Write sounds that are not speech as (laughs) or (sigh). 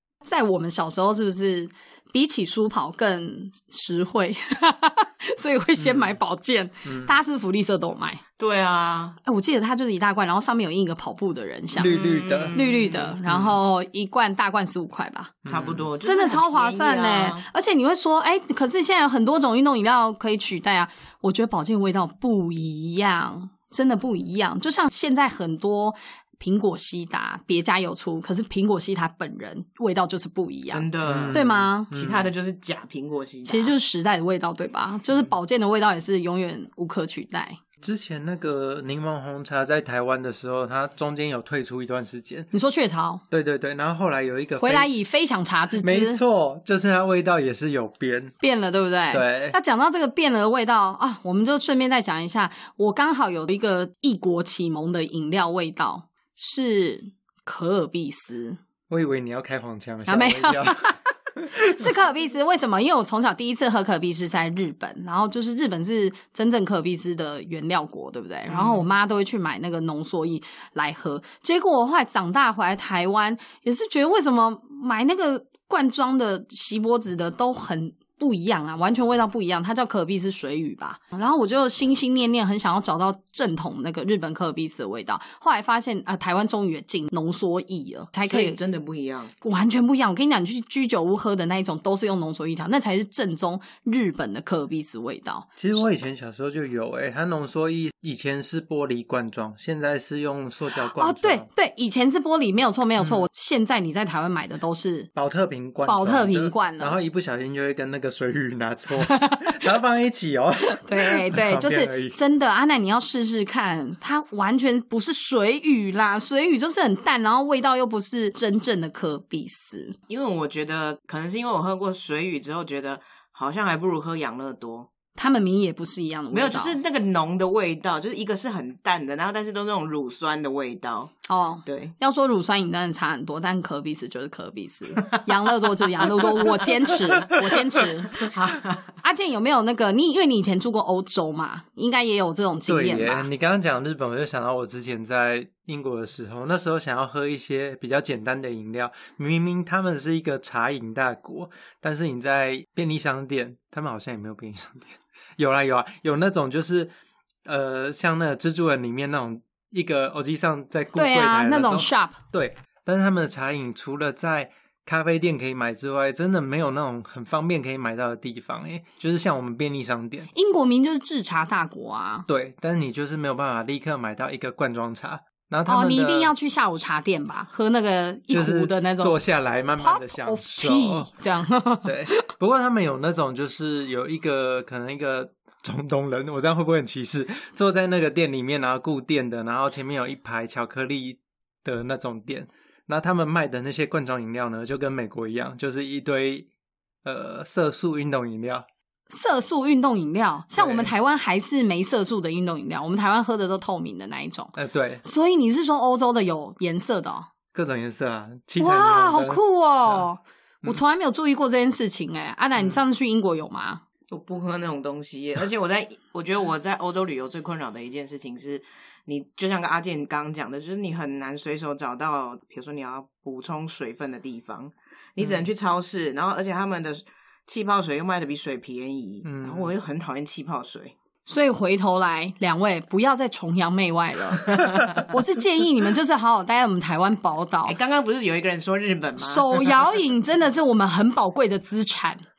在我们小时候是不是比起书跑更实惠？ (laughs) 所以会先买嗯保健，大家是不是福利社都有卖。对啊，哎、我记得它就是一大罐，然后上面有印一个跑步的人像。绿绿的，嗯绿绿的，然后一罐大罐十五块吧，嗯差不多，就是嗯真的很超划算呢、便宜啊而且你会说，哎、可是现在有很多种运动饮料可以取代啊。我觉得保健味道不一样，真的不一样。就像现在很多苹果西达别家有出，可是苹果西达本人味道就是不一样，真的，嗯对吗？其他的就是假苹果西达，其实就是时代的味道，对吧？就是保健的味道也是永远无可取代。之前那个柠檬红茶在台湾的时候，它中间有退出一段时间，你说雀巢对对对，然后后来有一呃个回来非，以非常茶之没姿错，就是它味道也是有变，变了，对不对？对那讲到这个变了的味道啊，我们就顺便再讲一下，我刚好有一个异国启蒙的饮料味道是可尔必思。我以为你要开黄腔，啊没有吓我一 (laughs) 跳是可尔必思，为什么？因为我从小第一次喝可尔必思是在日本，然后就是日本是真正可尔必思的原料国，对不对？然后我妈都会去买那个浓缩液来喝。结果我后来长大回来台湾，也是觉得为什么买那个罐装的锡箔纸的都很不一样啊，完全味道不一样。它叫可尔必斯水雨吧。然后我就心心念念很想要找到正统那个日本可尔必斯的味道，后来发现啊、台湾终于也进浓缩液了，才可所以真的不一样。完全不一样。我跟你讲，你去居酒屋喝的那一种都是用浓缩液调，那才是正宗日本的可尔必斯味道。其实我以前小时候就有诶、它浓缩液以前是玻璃罐装，现在是用塑胶罐装。嗯哦，对，对，以前是玻璃，没有错，没有错。我现在你在台湾买的都是保特瓶罐装保的，特瓶罐然了后。一不小心就会跟那个水鱼拿错， (laughs) 然后放在一起哦。对对， (laughs) 旁就边而是已真的。阿奶，你要试试看，它完全不是水雨啦，水雨就是很淡，然后味道又不是真正的可比斯。因为我觉得可能是因为我喝过水雨之后，觉得好像还不如喝养乐多。他们名也不是一样的味道，没有，就是那个浓的味道，就是一个是很淡的，然后但是都那种乳酸的味道。哦。对，要说乳酸饮当然差很多，但可比斯就是可比斯，养乐多就是养乐多，我坚持，我坚持。好，阿健有没有那个你？因为你以前住过欧洲嘛，应该也有这种经对验耶吧，？你刚刚讲日本，我就想到我之前在英国的时候，那时候想要喝一些比较简单的饮料，明明他们是一个茶饮大国，但是你在便利商店，他们好像也没有便利商店，有啦有啊，有那种就是呃，像那个蜘蛛人里面那种一个欧吉上在顾柜对啊台，的那时种候 shop 对，但是他们的茶饮除了在咖啡店可以买之外，真的没有那种很方便可以买到的地方，诶，就是像我们便利商店。英国名就是制茶大国啊。对，但是你就是没有办法立刻买到一个罐装茶，然后啊他哦，们你一定的要去下午茶店吧，喝那个一就是壶的那种坐下来慢慢 pop 的 of 享受。 tea 这样。 (laughs) 对，不过他们有那种就是有一个可能一个中东人，我这样会不会很歧视？坐在那个店里面，然后固店的，然后前面有一排巧克力的那种店，然后他们卖的那些罐装饮料呢，就跟美国一样，就是一堆呃色素运动饮料。色素运动饮料，像我们对台湾还是没色素的运动饮料，我们台湾喝的都透明的那一种。呃，对，所以你是说欧洲的有颜色的、哦？各种颜色啊，七彩哇，好霓虹灯。酷哦！嗯我从来没有注意过这件事情哎、阿南，你上次去英国有吗？我不喝那种东西耶，而且我在 (laughs) 我觉得我在欧洲旅游最困扰的一件事情是，你就像跟阿健刚讲的，就是你很难随手找到，比如说你要补充水分的地方，你只能去超市，然后而且他们的气泡水又卖的比水便宜，嗯然后我又很讨厌气泡水。所以回头来，两位不要再崇洋媚外 (laughs) 了。我是建议你们就是好好待在我们台湾宝岛哎、，刚刚不是有一个人说日本吗？手摇饮真的是我们很宝贵的资产，